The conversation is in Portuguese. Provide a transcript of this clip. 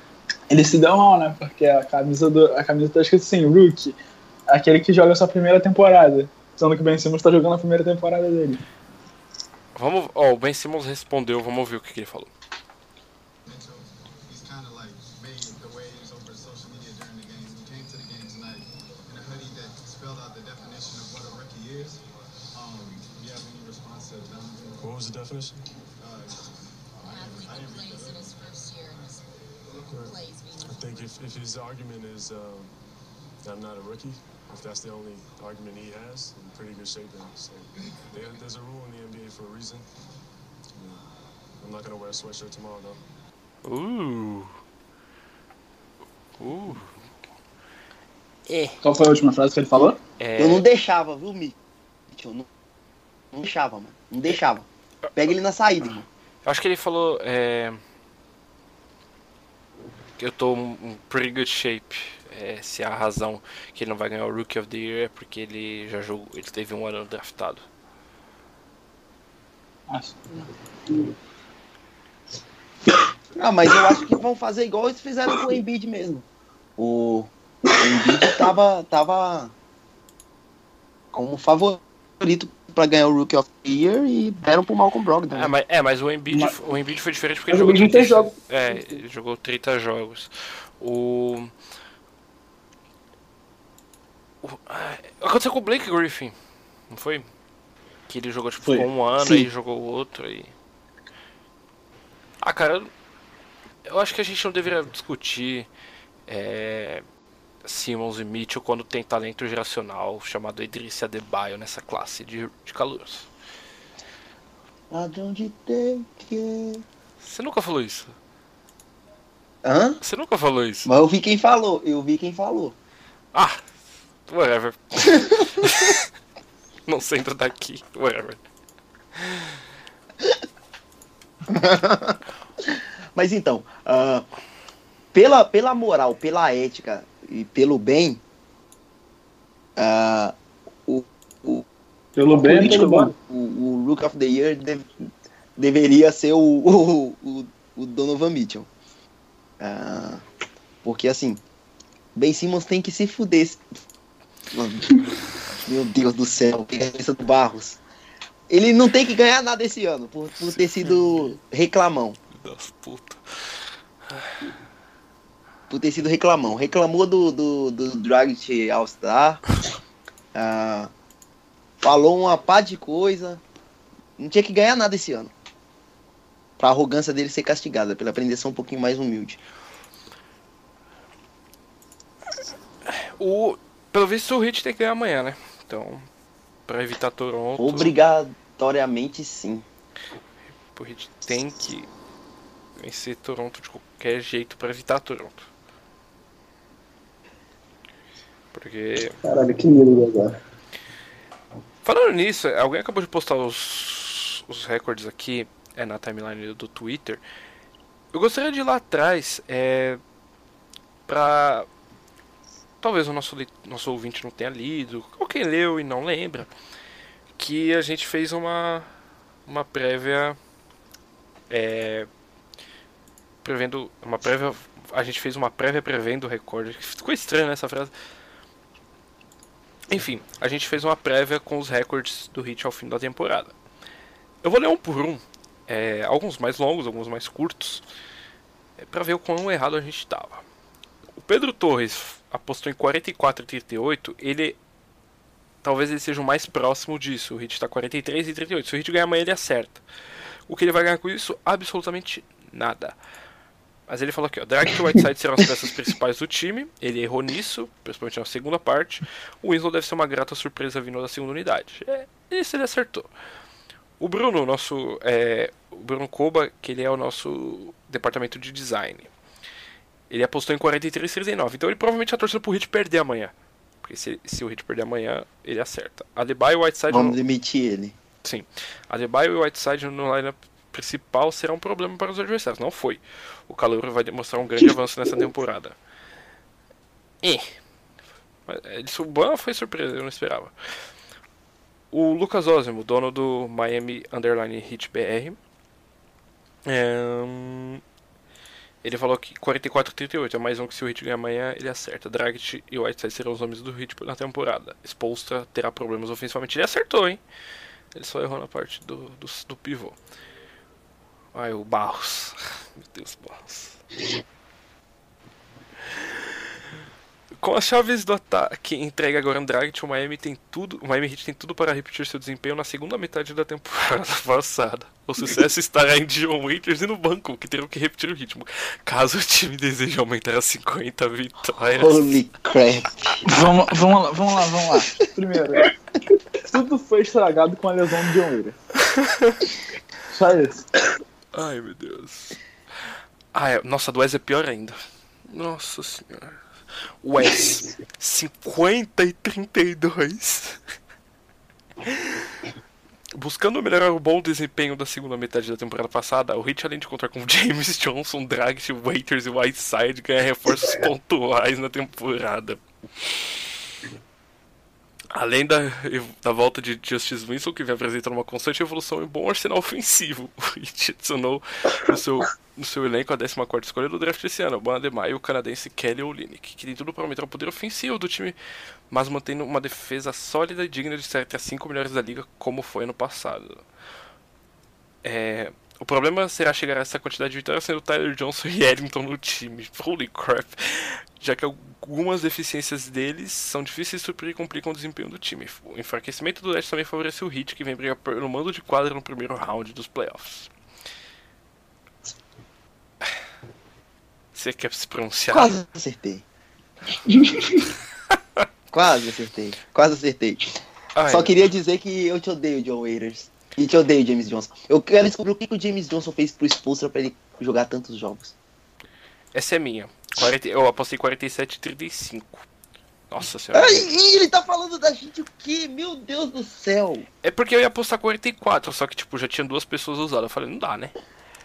Ele se deu mal, né? Porque a camisa, do, a camisa tá escrito assim, Rookie. Aquele que joga sua primeira temporada. Sendo que o Ben Simmons tá jogando a primeira temporada dele. Vamos, ó, o Ben Simmons respondeu, vamos ouvir o que, que ele falou. What was the definition? Uh, I think if, if his argument is um, that I'm not a rookie, if that's the only argument he has, I'm in pretty good shape then. So there, there's a rule in the NBA for a reason. I'm not gonna wear a sweatshirt tomorrow though. Uh. Uh. Qual foi a última frase que ele falou? É, Eu não deixava, viu, Mitchell? Não, não deixava, mano. Não deixava. Pega ele na saída, irmão. eu acho que ele falou. É, que eu tô em em pretty good shape. É, se a razão que ele não vai ganhar o Rookie of the Year é porque ele já jogou. Ele teve um ano draftado. Acho- Ah, mas eu acho que vão fazer igual eles fizeram com o Embiid mesmo. O, o Embiid tava, tava como favorito pra ganhar o Rookie of the Year e deram pro Malcolm Brogdon. É, né? mas, é, mas o Embiid, Mas- o Embiid foi diferente porque ele o jogou Embiid não tem 30 jogo. É, ele jogou 30 jogos. O. ah, Aconteceu com o Blake Griffin, não foi? Que ele jogou tipo Foi. um ano Sim. e jogou outro e. Ah, cara, eu acho que a gente não deveria discutir é, Simmons e Mitchell quando tem talento geracional chamado Idris Adebayo nessa classe de, de calouros. De take. Você nunca falou isso? Hã? Você nunca falou isso? Mas eu vi quem falou, eu vi quem falou. Ah, whatever. Não sendo daqui, whatever. Mas então, ah, pela, pela moral, pela ética e pelo bem, ah, o, o, Pelo bem, político, pelo o, o Rook of the Year deve- deveria ser o, o, o, o Donovan Mitchell. Ah, porque assim, Ben Simmons tem que se fuder. Meu Deus do céu, que cabeça do Barros. Ele não tem que ganhar nada esse ano, por, por ter sido reclamão. Das puta. por ter sido reclamão. Reclamou do, do, do Dragic All-Star. ah, falou uma pá de coisa. Não tinha que ganhar nada esse ano. Pra arrogância dele ser castigada, pela aprender a ser um pouquinho mais humilde. O, pelo visto o Hit tem que ganhar amanhã, né? Então, pra evitar Toronto, Obrigatoriamente sim. o Hit tem que vencer Toronto de qualquer jeito pra evitar Toronto. Porque Caralho, que medo agora. Falando nisso, alguém acabou de postar os, os recordes aqui é, na timeline do Twitter. Eu gostaria de ir lá atrás é, pra. Talvez o nosso, nosso ouvinte não tenha lido, ou quem leu e não lembra, que a gente fez uma, uma prévia. É, prevendo. Uma prévia. A gente fez uma prévia prevendo o recorde. Ficou estranho né, essa frase. Enfim, a gente fez uma prévia com os recordes do Hit ao fim da temporada. Eu vou ler um por um, é, alguns mais longos, alguns mais curtos, é, para ver o quão errado a gente estava. O Pedro Torres apostou em 44 e 38, ele talvez ele seja o mais próximo disso. O Hit está 43 e 38. Se o Hit ganhar amanhã, ele acerta. O que ele vai ganhar com isso? Absolutamente nada. Mas ele falou aqui, ó, Drake e Whiteside serão as peças principais do time. Ele errou nisso, principalmente na segunda parte. O Winslow deve ser uma grata surpresa vindo da segunda unidade. É, isso ele acertou. O Bruno, nosso. É, o Bruno Koba, que ele é o nosso departamento de design. Ele apostou em 43 e 39. Então ele provavelmente tá torcendo pro Hit perder amanhã. Porque se, se o Hit perder amanhã, ele acerta. Adebayo e Whiteside. Vamos no- demitir ele. Sim. Adebayo e Whiteside no lineup principal será um problema para os adversários. Não foi. O Calouro vai demonstrar um grande avanço nessa temporada. E. Mas, é, Isso bom foi surpresa, eu não esperava. O Lucas Osmo, dono do Miami Underline Hit BR. é, hum, ele falou que 44-38 é mais um que se o Hit ganhar amanhã, ele acerta. Dragic e Whiteside serão os homens do Hit na temporada. Spolstra terá problemas ofensivamente. Ele acertou, hein? Ele só errou na parte do, do, do pivô. Ai, o Barros. Meu Deus, Barros. Com as chaves do ataque entregue agora no Dragic, o Miami tem tudo, o Miami Heat tem tudo para repetir seu desempenho na segunda metade da temporada passada. O sucesso estará em Dion Waiters e no banco, que terão que repetir o ritmo. Caso o time deseje aumentar a 50 vitórias. Holy crap. Vamos, vamos lá, vamos lá, vamos lá. Primeiro, tudo foi estragado com a lesão do John Wayne. Só isso. Ai, meu Deus. Ah, é, nossa, do Wes é pior ainda. Nossa senhora. Wes, 50 e 32. Buscando melhorar o bom desempenho da segunda metade da temporada passada, o Heat, além de contar com James Johnson, Dragic, Waiters e Whiteside, ganha reforços pontuais na temporada. Além da, da volta de Justice Winslow, que vem apresentando uma constante evolução e um bom arsenal ofensivo, Heat adicionou no seu, no seu elenco a 14 escolha do draft esse ano, o Banademar e o canadense Kelly Olynyk, que tem tudo para aumentar o poder ofensivo do time, mas mantendo uma defesa sólida e digna de ser as 5 melhores da liga, como foi ano passado. É, o problema será chegar a essa quantidade de vitórias sendo Tyler Johnson e Ellington no time. Holy crap! Já que algumas deficiências deles são difíceis de suprir e complicam o desempenho do time. O enfraquecimento do leste também favoreceu o Heat, que vem brigar pelo mando de quadra no primeiro round dos playoffs. Você quer se pronunciar? Quase acertei. Quase acertei. Quase acertei. Ai, Só queria dizer que eu te odeio, John Waiters. E te odeio, James Johnson. Eu quero descobrir o que, que o James Johnson fez pro Spolstra pra ele jogar tantos jogos. Essa é minha. 40 eu apostei 47 e 35. Nossa senhora. Ai, ele tá falando da gente o quê? Meu Deus do céu. É porque eu ia apostar 44, só que tipo, já tinha duas pessoas usadas. Eu falei, não dá, né?